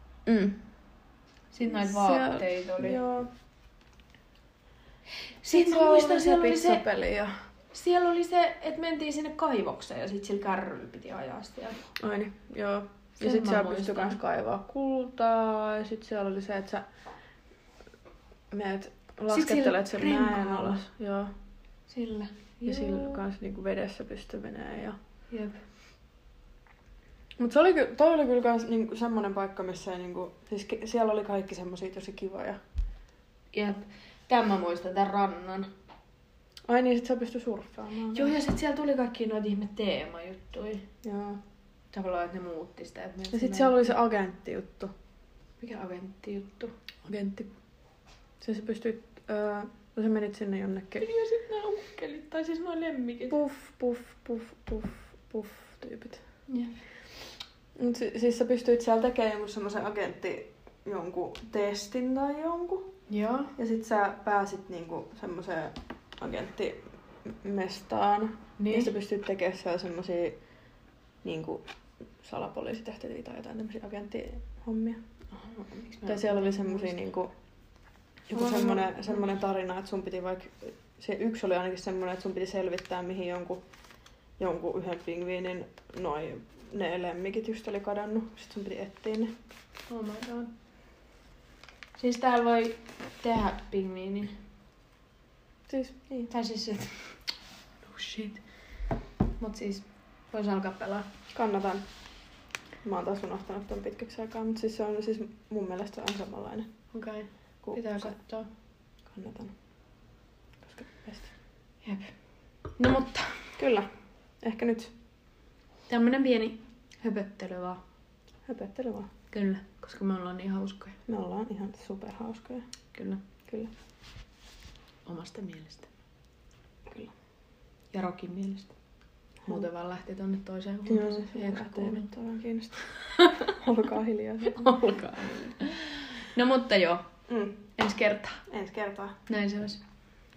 Mm. Sitten näitä Se- vaatteita oli. Joo. Sitten mä muistan, siellä oli se, pizzapeli ja... siellä oli se, että mentiin sinne kaivokseen ja sitten sillä kärryllä piti ajaa siellä. Ai niin, joo. Sen Ja sit mä siellä muistan. pystyi kans kaivaa kultaa ja sit siellä oli se, että sä meet laskettelet sillä sen mäen renkaalla. alas. Joo. Sillä. Ja sillä kans niinku vedessä pystyi menee ja... Jep. Mut se oli, ky- toi oli kyllä kans niinku semmonen paikka, missä ei niinku... Siis ke- siellä oli kaikki semmosia tosi kivoja. Jep. Tämän mä muistan, tämän rannan. Ai niin, sit sä pystyi surffaamaan. Joo, ja sitten siellä tuli kaikki noita ihme teemajuttuja. Joo. Tavallaan, että ne muutti sitä. Että Ja sit siellä oli se agenttijuttu. Mikä agentti juttu? Agentti. Se sä pystyt... Öö, no sä menit sinne jonnekin. Ja sitten nämä ukkelit, tai siis nuo lemmikit. Puff, puff, puff, puff, puff tyypit. Jep. Mut si- siis sä pystyit siellä tekemään jonkun semmoisen agentti jonkun testin tai jonkun. Joo. Ja sit sä pääsit niinku semmoiseen agenttimestaan. Niin. Ja sä pystyt tekemään siellä semmosia niinku salapoliisitehtäviä tai jotain tämmöisiä agenttihommia. Aha, miksi mä- Tai siellä oli semmosia niinku joku Mulla on semmoinen, semmoinen tarina, että sun piti vaikka, se yksi oli ainakin semmoinen, että sun piti selvittää, mihin jonkun, jonkun yhden pingviinin noi, ne lemmikit just oli kadonnut. Sitten sun piti etsiä ne. Oh my god. Siis täällä voi tehdä pingviini. Siis, niin. Tai siis et... No shit. Mut siis vois alkaa pelaa. Kannatan. Mä oon taas unohtanut ton pitkäksi aikaa, mutta siis se on siis mun mielestä se on samanlainen. Okei. Okay. kuin Pitää se. katsoa. Kannatan. Koska best. Jep. No mutta. Kyllä. Ehkä nyt. Tämmönen pieni höpöttely vaan. Höpöttely vaan. Kyllä. Koska me ollaan niin hauskoja. Me ollaan ihan superhauskoja. Kyllä. Kyllä. Omasta mielestä. Kyllä. Ja Rokin mielestä. Muuten vaan lähtee tonne toiseen Joo, huoneeseen. se Ei on kuule. kuulottavan kiinnostavaa. Olkaa hiljaa. Olkaa. No mutta joo. Mm. Ensi kertaa. Ensi kertaa. Näin se olisi.